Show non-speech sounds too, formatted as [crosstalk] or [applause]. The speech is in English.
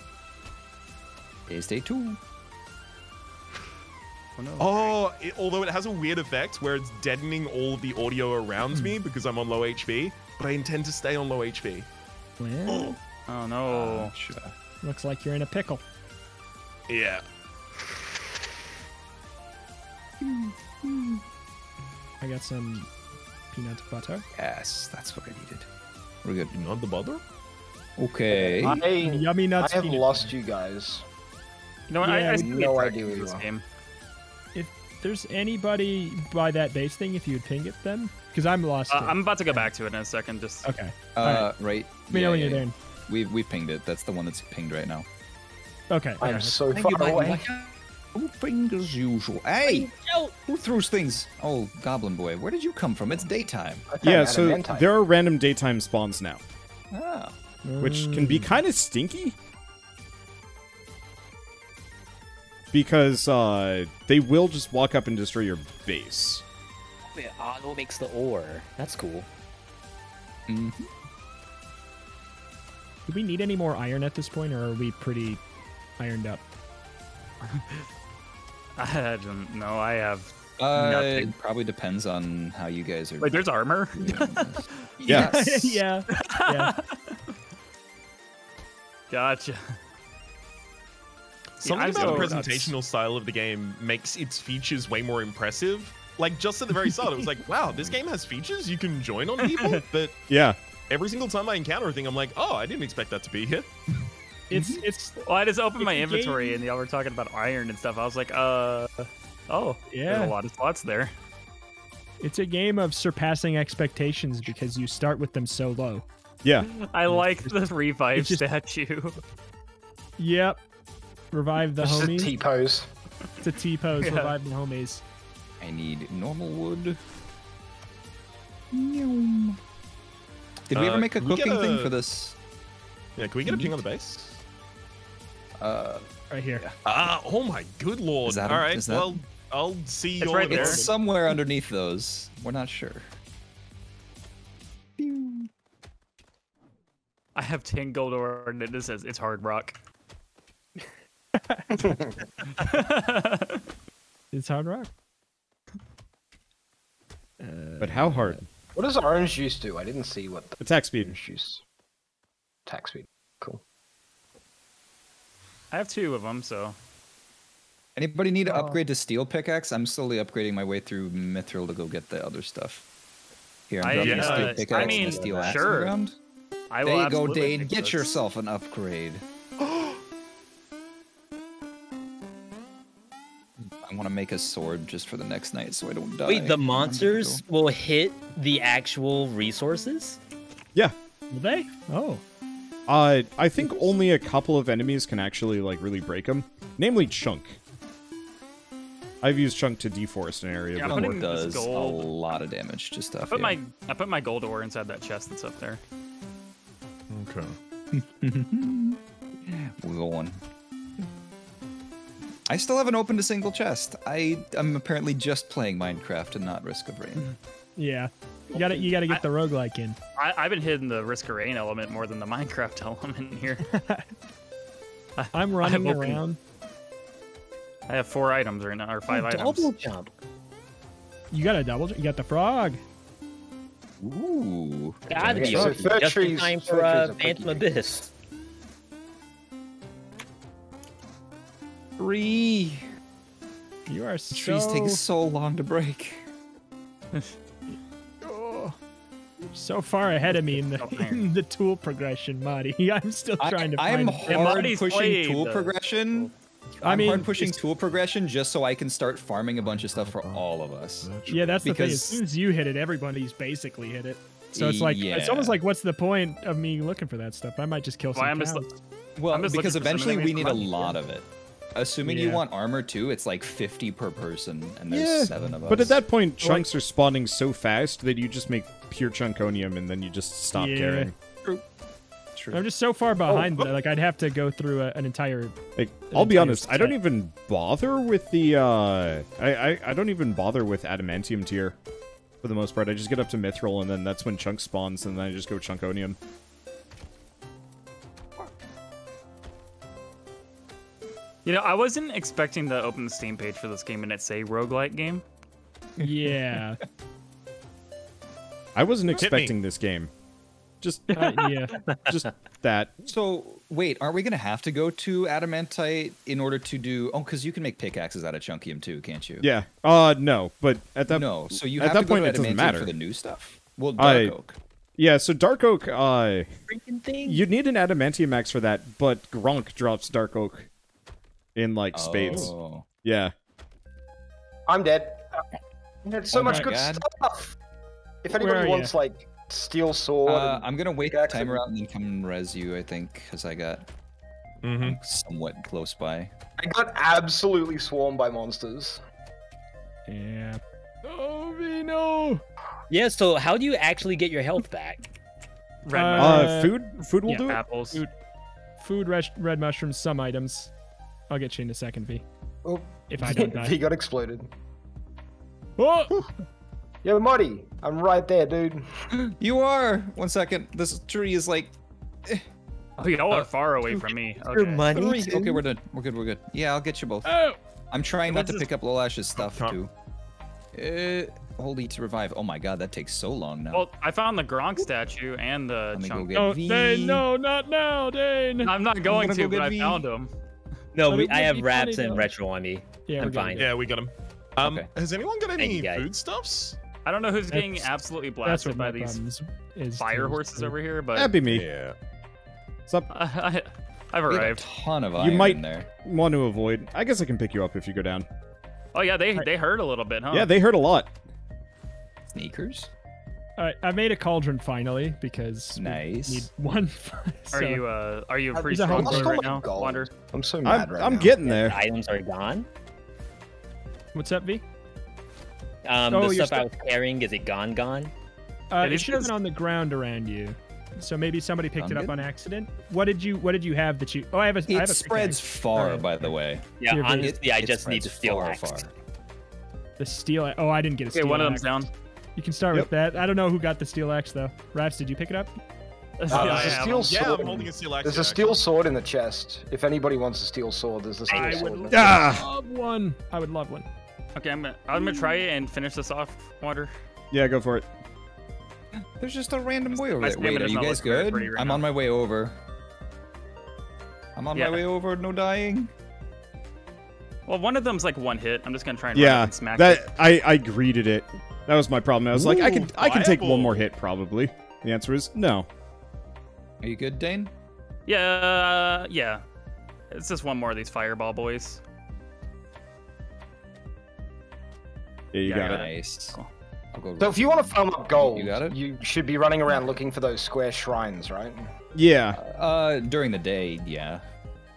Is day two. Oh, no. Oh, it, although it has a weird effect where it's deadening all of the audio around me hmm. because I'm on low HP, but I intend to stay on low HP. Well, Oh, oh no. Ah, sure. looks like you're in a pickle. Yeah. I got some peanut butter. Yes, that's what I needed. We're good. Not the bother? Okay. I, Yummy I have lost butter. you guys. You know what? Yeah, I, I we- no idea idea where you this are. game. If there's anybody by that base thing, if you would ping it then, because I'm lost. Uh. I'm about to go back to it in a second. Just okay. Uh, right. Let me know Yeah, when yeah, you're yeah. there. We've we've pinged it. That's the one that's pinged right now. Okay. I'm okay. so Thank you, far Mike. away. Who pinged as usual? Hey! Who throws things? Oh, Goblin Boy, where did you come from? It's daytime. Yeah, so there are random daytime spawns now, Ah. which can Mm. be kind of stinky. Because uh, they will just walk up and destroy your base. Wait, Otto makes the ore. That's cool. mhm. Do we need any more iron at this point, or are we pretty ironed up? [laughs] I don't know. I have. Uh, Nothing. it probably depends on how you guys are. Wait, there's armor. doing [laughs] this. Yeah. [laughs] Yeah. Yeah. Gotcha. Something I'm about so the nuts. presentational style of the game makes its features way more impressive. Like just at the very start, it was like, [laughs] wow, this game has features you can join on people. [laughs] But Yeah. every single time I encounter a thing, I'm like, oh, I didn't expect that to be here. It's it's Well, I just opened my It's a inventory game. and y'all were talking about iron and stuff. I was like, uh, oh, Yeah. there's a lot of slots there. it's a game of surpassing expectations because you start with them so low. [laughs] Yeah. I like the revive just- statue. Yep. Revive the It's just a homies. T pose. It's a T pose. Yeah. Revive the homies. I need normal wood. Did we ever Uh, make a can we get cooking thing for this? Yeah, can we get a ping on the base? Uh, Right here. Ah, oh my good lord! Is that All a- right, is that- well, I'll see you It's all right at there. it's somewhere underneath those. We're not sure. I have 10 gold ore and it says it's hard rock. It's hard rock. But how hard? What does orange juice do? I didn't see what the Attack speed. orange juice. Attack speed. Cool. I have two of them, so Anybody need to upgrade to steel pickaxe? I'm slowly upgrading my way through Mithril to go get the other stuff. Here, I'm I, dropping a uh, steel I pickaxe and mean, a steel axe sure. ground. I There you go, absolutely Dane. Get this. yourself an upgrade. Want to make a sword just for the next night so I don't die. Wait, the monsters gonna will hit the actual resources? Yeah. Will they? Oh. Uh, I think only a couple of enemies can actually like really break them. Namely, Chunk. I've used Chunk to deforest an area. Yeah, go. I'm before. putting this does a lot of damage to stuff. I put yeah. my I put my gold ore inside that chest that's up there. Okay. [laughs] We're going. I still haven't opened a single chest. I am apparently just playing Minecraft and not Risk of Rain. Yeah. You gotta you gotta get the roguelike in. I, I've been hitting the risk of rain element more than the [laughs] Minecraft element here. [laughs] I'm running opened- around. I have four items right now, or five Double items. jump. You got a double. You got the frog. Ooh. Gotta be So OP. fir just in trees- time fir for trees uh, Phantom. Abyss. Three. You are so... Trees so take so long to break. oh, [laughs] so far ahead of me in the [laughs] in the tool progression, Marty. [laughs] I'm still trying to I, am find. Yeah, hard pushing played tool the- progression. I I'm mean, hard pushing it's- tool progression just so I can start farming a bunch of stuff for all of us. Yeah, that's the thing. As soon as you hit it, everybody's basically hit it. So it's like it's almost like, what's the point of me looking for that stuff? I might just kill Well, some I'm just cows. Well, I'm just because looking for some eventually we need a lot of it. Assuming you want armor too, it's like 50 per person, and there's Yeah, seven of us. But at that point, Well, chunks are spawning so fast that you just make pure chunkonium and then you just stop Yeah. caring. True. I'm just so far behind that like I'd have to go through a, an entire. Like, I'll be entire honest, I don't even bother with the. uh I, I I don't even bother with adamantium tier. For the most part, I just get up to mithril and then that's when chunk spawns, and then I just go chunkonium. You know, I wasn't expecting to open the Steam page for this game and it say roguelike game. Yeah, [laughs] I wasn't Hit me. expecting this game. Just uh, yeah. [laughs] just that. So wait, aren't we gonna have to go to adamantite in order to do? Oh, because you can make pickaxes out of chunkium too, can't you? Yeah. Uh no, but at that no, so you at have that to go point to it doesn't matter. for the new stuff. Well, dark I- oak. Yeah, so dark oak uh Freaking thing. you'd need an adamantium axe for that, but Gronk drops dark oak in like spades. Oh. Yeah. I'm dead. There's so Oh much good God. stuff. If anybody are wants like steel sword, Uh, I'm gonna wait the pickaxe timer and- out and then come and res you. I think because I got Mm-hmm. somewhat close by. I got absolutely swarmed by monsters. Yeah. Oh, me no. Yeah, so how do you actually get your health back? [laughs] Red Uh, Uh, food food will yeah, do it. apples. food. Food, red, red mushrooms, some items. I'll get you in a second, V. Oh, If I don't he [laughs] die. got exploded. Oh! Yo, Marty, I'm right there, dude. [gasps] You are. One second. This tree is like Oh, y'all are far away from me. Your Okay. money. three. Okay, we're done. We're good. We're good. Yeah, I'll get you both. Oh! I'm trying not to this- pick up Lolash's stuff too. Uh, hold E to revive. Oh my god, that takes so long now. Well, I found the Gronk statue and the Let me go chunk. get No, V. Dane, no, not now, Dane. I'm not going gonna to, go but get I V. found him. No, we, I have be Raps and retro on me. Yeah, I'm fine. Yeah, we got him. Um, Okay. has anyone got any foodstuffs? I don't know who's getting absolutely blasted by these problem is. is fire horses too. over here, but That'd be me. Yeah. What's [laughs] up? I, I, I've We had a arrived. ton of You might- in there. Want to avoid. I guess I can pick you up if you go down. Oh yeah, they they hurt a little bit, huh? Yeah, they hurt a lot. Sneakers. All right, I made a cauldron finally because we Nice. need one. [laughs] so, Are you uh are you a pretty is that strong how- boy Lost all right my now, gold. Wander? I'm so I'm mad right I'm now. getting The there. items are gone. What's up, V? Um, Oh, the you're stuff I was carrying, is it gone? Gone? Uh, Yeah, it should have been on the ground around you. So maybe somebody picked it up Found on accident. What did you What did you have that you? Oh, I have a. I have It a spreads pickaxe. far, Alright. by the way. Yeah, Here, but honestly, I just need to steal far, axe. far. The steel. Oh, I didn't get a Okay, steel one of axe. them's down. You can start Yep. with that. I don't know who got the steel axe though. Raps, did you pick it up? Uh, Yeah, there's I a have steel them. Yeah. I'm holding a steel axe. There's here, a steel actually. sword in the chest. If anybody wants a steel sword, there's a steel I sword. I would in the. Ah, love one. I would love one. Okay, I'm gonna I'm gonna try it and finish this off. Water. yeah, go for it. There's just a random boy over My there. Wait, are you guys good? right I'm now. on my way over. I'm on Yeah. my way over. No dying. Well, one of them's like one hit. I'm just gonna try and run up Yeah, and smack that it. I I greeted it. That was my problem. I was like, I can I can take one more hit probably. The answer is no. Are you good, Dane? Yeah, yeah. It's just one more of these fireball boys. Yeah, you Yeah, got I it. Nice. Cool. So if you want to farm up gold, You got it? you should be running around looking for those square shrines, right? Yeah, Uh, during the day, yeah.